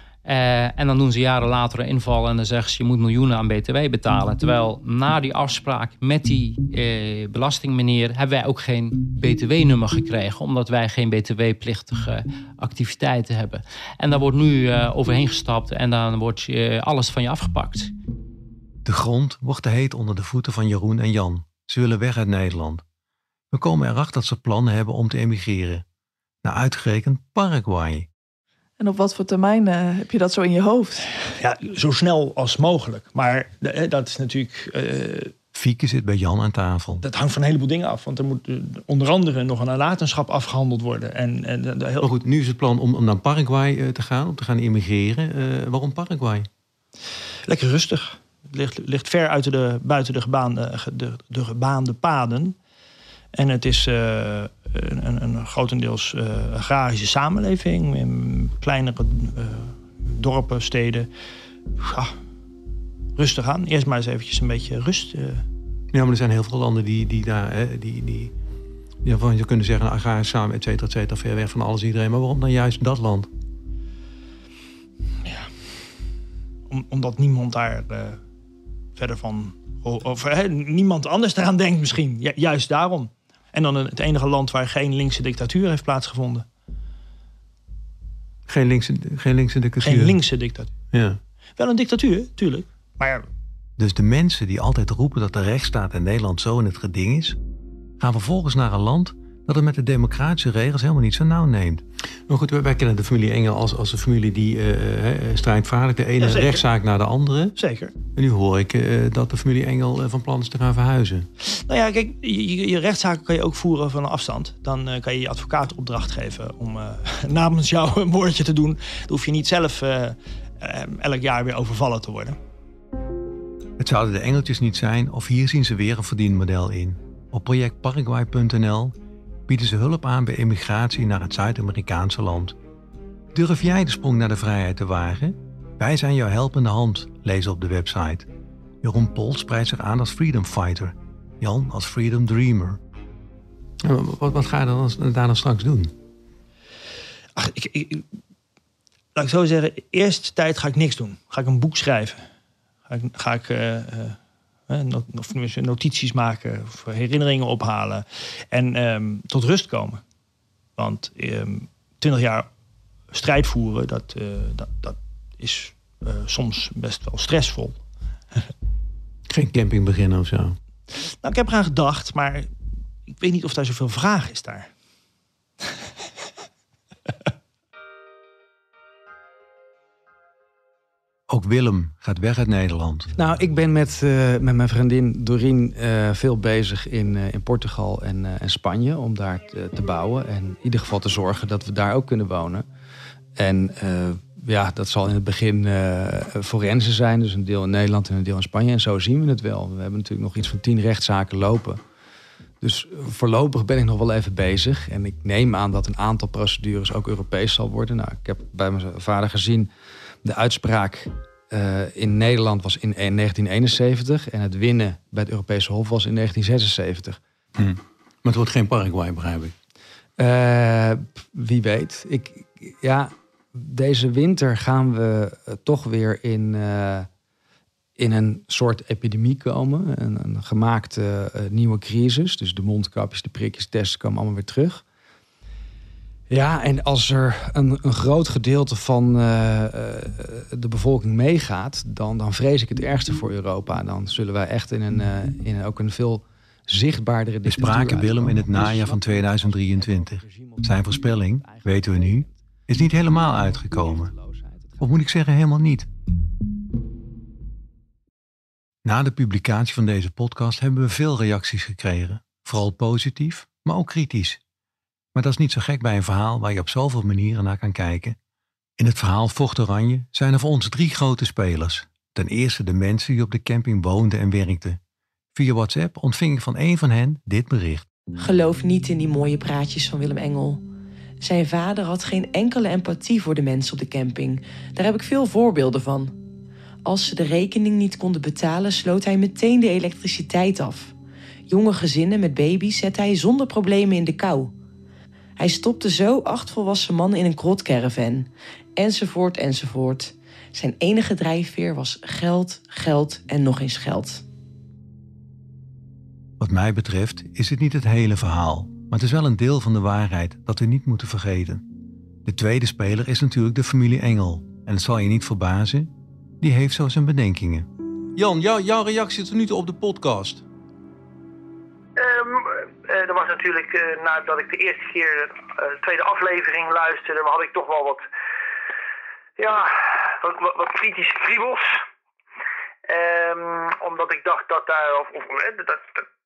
Uh, en dan doen ze jaren later een inval en dan zeggen ze je moet miljoenen aan btw betalen. Terwijl na die afspraak met die uh, belastingmeneer hebben wij ook geen btw-nummer gekregen. Omdat wij geen btw-plichtige activiteiten hebben. En daar wordt nu uh, overheen gestapt en dan wordt alles van je afgepakt. De grond wordt te heet onder de voeten van Jeroen en Jan. Ze willen weg uit Nederland. We komen erachter dat ze plannen hebben om te emigreren. naar uitgerekend Paraguay. En op wat voor termijn eh, heb je dat zo in je hoofd? Ja, zo snel als mogelijk. Maar eh, dat is natuurlijk. eh, Fieke zit bij Jan aan tafel. dat hangt van een heleboel dingen af. Want er moet eh, onder andere nog een nalatenschap afgehandeld worden. En, en de- de heel... Maar goed, nu is het plan om, om naar Paraguay eh, te gaan, om te gaan immigreren. Eh, waarom Paraguay? Lekker rustig. Het ligt, ligt ver uit de, buiten de gebaande, ge- de, de gebaande paden. En het is eh, een, een, een grotendeels eh, agrarische samenleving. In kleinere eh, dorpen, steden. Ja, rustig aan. Eerst maar eens eventjes een beetje rust. eh. Ja, maar er zijn heel veel landen die, die daar, hè, die, die, waarvan je kunnen zeggen, agrarisch samen, et cetera, et cetera, ver weg van alles en iedereen. Maar waarom dan juist dat land? Om, omdat niemand daar verder van... Of hè, niemand anders eraan denkt misschien. Ju- juist daarom. En dan het enige land waar geen linkse dictatuur heeft plaatsgevonden. Geen linkse, geen linkse dictatuur. Geen linkse dictatuur. Ja. Wel een dictatuur, tuurlijk. Maar ja, Dus de mensen die altijd roepen dat de rechtsstaat in Nederland zo in het geding is, gaan vervolgens naar een land dat het met de democratische regels helemaal niet zo nauw neemt. Maar goed, wij, wij kennen de familie Engel als, als een familie die eh, eh, strijdvaardig, de ene Ja, rechtszaak naar de andere. Zeker. En nu hoor ik eh, dat de familie Engel van plan is te gaan verhuizen. nou ja, kijk, je, je- rechtszaken kan je ook voeren van een afstand. Dan eh, kan je je advocaat opdracht geven om eh, namens jou een woordje te doen. Dan hoef je niet zelf elk jaar weer overvallen te worden. Het zouden de engeltjes niet zijn of hier zien ze weer een verdienmodel in. Op projectparaguay.nl bieden ze hulp aan bij emigratie naar het Zuid-Amerikaanse land. Durf jij de sprong naar de vrijheid te wagen? Wij zijn jouw helpende hand, lees op de website. Jeroen Pols spreidt zich aan als freedom fighter. Jan als freedom dreamer. Wat, wat ga je dan, daar dan straks doen? Ach, ik, ik, laat ik zo zeggen, eerst tijd ga ik niks doen. Ga ik een boek schrijven. Ga ik, ga ik eh, eh, of notities maken of herinneringen ophalen. En ehm, tot rust komen. Want ehm, twintig jaar strijd voeren, dat, eh, dat, dat is eh, soms best wel stressvol. Geen camping beginnen of zo? Nou, ik heb eraan gedacht, maar ik weet niet of daar zoveel vraag is daar. Ook Willem gaat weg uit Nederland. Nou, ik ben met, eh, met mijn vriendin Doreen eh, veel bezig in, eh, in Portugal en, Spanje om daar te, bouwen. En in ieder geval te zorgen dat we daar ook kunnen wonen. En ja, dat zal in het begin forensen zijn. Dus een deel in Nederland en een deel in Spanje. En zo zien we het wel. We hebben natuurlijk nog iets van tien rechtszaken lopen. Dus voorlopig ben ik nog wel even bezig. En ik neem aan dat een aantal procedures ook Europees zal worden. Nou, ik heb bij mijn vader gezien de uitspraak eh, in Nederland was in 1971 en het winnen bij het Europese Hof was in 1976. Maar het wordt geen Paraguay, begrijp ik. Eh, wie weet. Ik, ja, deze winter gaan we eh, toch weer in, eh, in een soort epidemie komen. Een, een gemaakte eh, nieuwe crisis. Dus de mondkapjes, de prikjes, testen komen allemaal weer terug. Ja, en als er een, een groot gedeelte van eh, eh, de bevolking meegaat, dan, dan vrees ik het ergste voor Europa. Dan zullen wij echt in een, eh, in een, ook een veel zichtbaardere We spraken Willem in het najaar van 2023. Zijn voorspelling, weten we nu, is niet helemaal uitgekomen. Of moet ik zeggen, helemaal niet. Na de publicatie van deze podcast hebben we veel reacties gekregen. Vooral positief, maar ook kritisch. Maar dat is niet zo gek bij een verhaal waar je op zoveel manieren naar kan kijken. In het verhaal Vocht Oranje zijn er voor ons drie grote spelers. Ten eerste de mensen die op de camping woonden en werkten. Via WhatsApp ontving ik van een van hen dit bericht. Geloof niet in die mooie praatjes van Willem Engel. Zijn vader had geen enkele empathie voor de mensen op de camping. Daar heb ik veel voorbeelden van. Als ze de rekening niet konden betalen, sloot hij meteen de elektriciteit af. Jonge gezinnen met baby's zette hij zonder problemen in de kou. Hij stopte zo acht volwassen mannen in een krotcaravan. Enzovoort, enzovoort. Zijn enige drijfveer was geld, geld en nog eens geld. Wat mij betreft is het niet het hele verhaal, maar het is wel een deel van de waarheid dat we niet moeten vergeten. De tweede speler is natuurlijk de familie Engel. En het zal je niet verbazen, die heeft zo zijn bedenkingen. Jan, jou, jouw reactie tot nu toe op de podcast? Eh, er was natuurlijk, eh, nadat ik de eerste keer eh, de tweede aflevering luisterde, had ik toch wel wat, ja, wat, wat, kritische kriebels. Ehm, omdat ik dacht dat daar of, of, dat, dat,